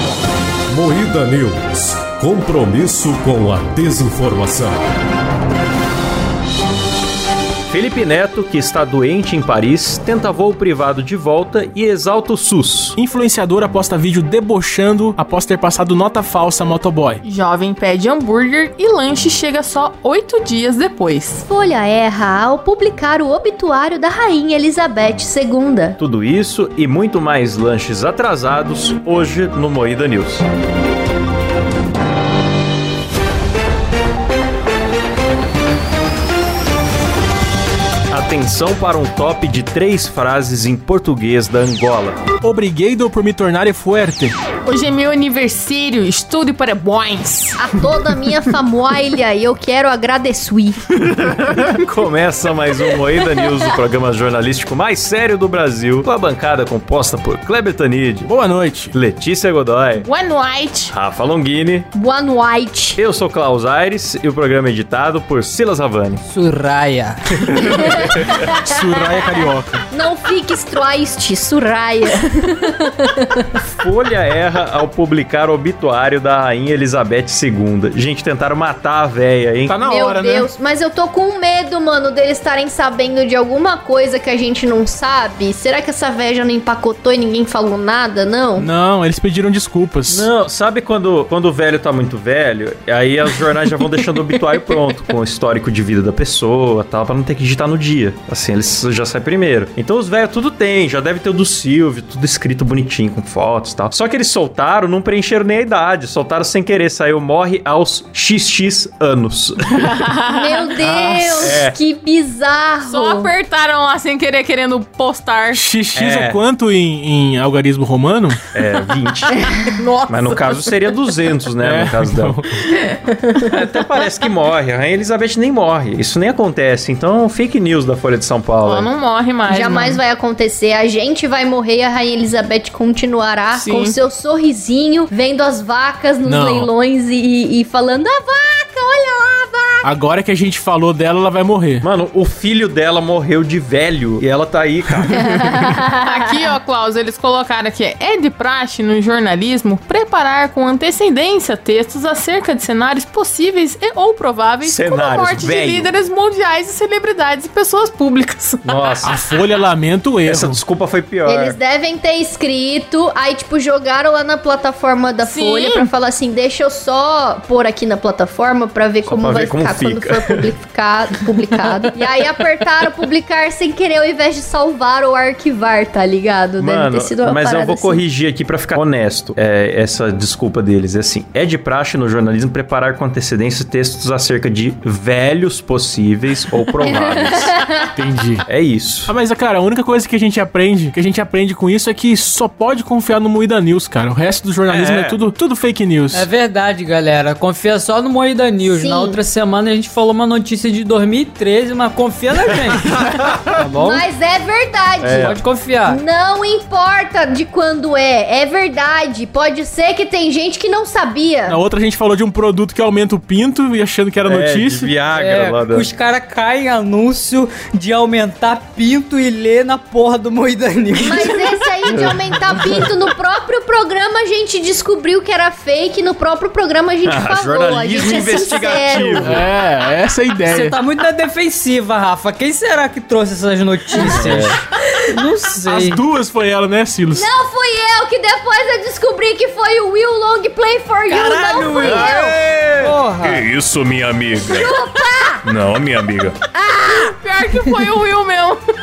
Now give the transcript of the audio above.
Moída News. Compromisso com a desinformação. Felipe Neto, que está doente em Paris, tenta voo privado de volta e exalta o SUS. Influenciador aposta vídeo debochando após ter passado nota falsa a motoboy. Jovem pede hambúrguer e lanche chega só oito dias depois. Folha erra ao publicar o obituário da Rainha Elizabeth II. Tudo isso e muito mais lanches atrasados hoje no Moída News. Atenção para um top de três frases em português da Angola. Obrigado por me tornar fuerte. Hoje é meu aniversário, estude para bons. A toda a minha família eu quero agradecer. Começa mais um Moída News, o programa jornalístico mais sério do Brasil, com a bancada composta por Kleber Tanid, Boa noite. Letícia Godoy, Boa noite. Rafa Longini, Boa noite. eu sou Klaus Aires e o programa é editado por Silas Havani. Surraia. é Suraya Carioca. Não fique triste, Suraya. Folha erra ao publicar obituário da rainha Elizabeth II. Gente, tentaram matar a véia, hein? Tá na Meu hora, né? Deus, mas eu tô com medo, mano, deles estarem sabendo de alguma coisa que a gente não sabe. Será que essa véia já não empacotou e ninguém falou nada, não? Não, eles pediram desculpas. Não, sabe quando, quando o velho tá muito velho, aí os jornais já vão deixando o obituário pronto, com o histórico de vida da pessoa tal, pra não ter que digitar no dia. Assim, eles já saem primeiro. Então os velhos tudo tem, já deve ter o do Silvio, tudo escrito bonitinho, com fotos e tal. Só que eles soltaram, não preencheram nem a idade, soltaram sem querer, saiu morre aos XX anos. Ah, Meu Deus, é. que bizarro. Só apertaram lá sem querer, querendo postar. XX É. é quanto em, em algarismo romano? É, 20. Nossa. Mas no caso seria 200, né? É, no caso dela. Até parece que morre. A Rainha Elizabeth nem morre. Isso nem acontece. Então, fake news da Folha de São Paulo. né? Ela não morre mais. Jamais vai acontecer. A gente vai morrer e a Rainha Elizabeth continuará Sim. com seu sorrisinho, vendo as vacas nos Não. leilões e, e falando: a vaca, olha lá, a vaca. Agora que a gente falou dela, ela vai morrer. Mano, o filho dela morreu de velho e ela tá aí, cara. Aqui, ó, Klaus, eles colocaram aqui. É de praxe no jornalismo preparar com antecedência textos acerca de cenários possíveis e ou prováveis como a Cenários, morte velho. de líderes mundiais e celebridades e pessoas públicas. A Nossa, Folha lamenta o erro. essa desculpa foi pior. Eles devem ter escrito, aí, tipo, jogaram lá na plataforma da Sim. Folha pra falar assim: deixa eu só pôr aqui na plataforma pra ver como pra vai ver como ficar quando fica." for publicado. publicado. e aí apertaram publicar sem querer, ao invés de salvar ou arquivar, tá ligado? Mano, Deve ter sido uma mas eu parada vou assim. corrigir aqui pra ficar honesto. É, essa desculpa deles é assim: é de praxe no jornalismo preparar com antecedência textos acerca de velhos possíveis ou prováveis. Entendi. é isso. Ah, mas, cara, a única coisa que a gente aprende, que a gente aprende com isso é que só pode confiar no Moída News, cara. O resto do jornalismo É. é, tudo, tudo fake news. É verdade, galera. Confia só no Moída News. Sim. Na outra semana a gente falou uma notícia de 2013, mas confia na gente. tá bom? Mas é verdade. Pode Ah. confiar. Não importa de quando é, é verdade. Pode ser que tem gente que não sabia. Na outra a gente falou de um produto que aumenta o pinto e achando que era É, de notícia. Viagra É, lá da... os caras caem em anúncio de aumentar pinto e ler na porra do Moída News. Mas esse aí de aumentar pinto no próprio programa a gente descobriu que era fake. No próprio programa a gente Ah, falou. jornalismo a gente é investigativo. sincero. É, essa é a Você ideia. tá muito na defensiva, Rafa. Quem será que trouxe essas notícias? É. Não As sei. duas foi ela, né, Silas? Não fui eu que depois eu descobri que foi o Will Long Play for You. não fui eu. Porra. Isso, minha amiga. Não, minha amiga. Pior que foi o Will mesmo.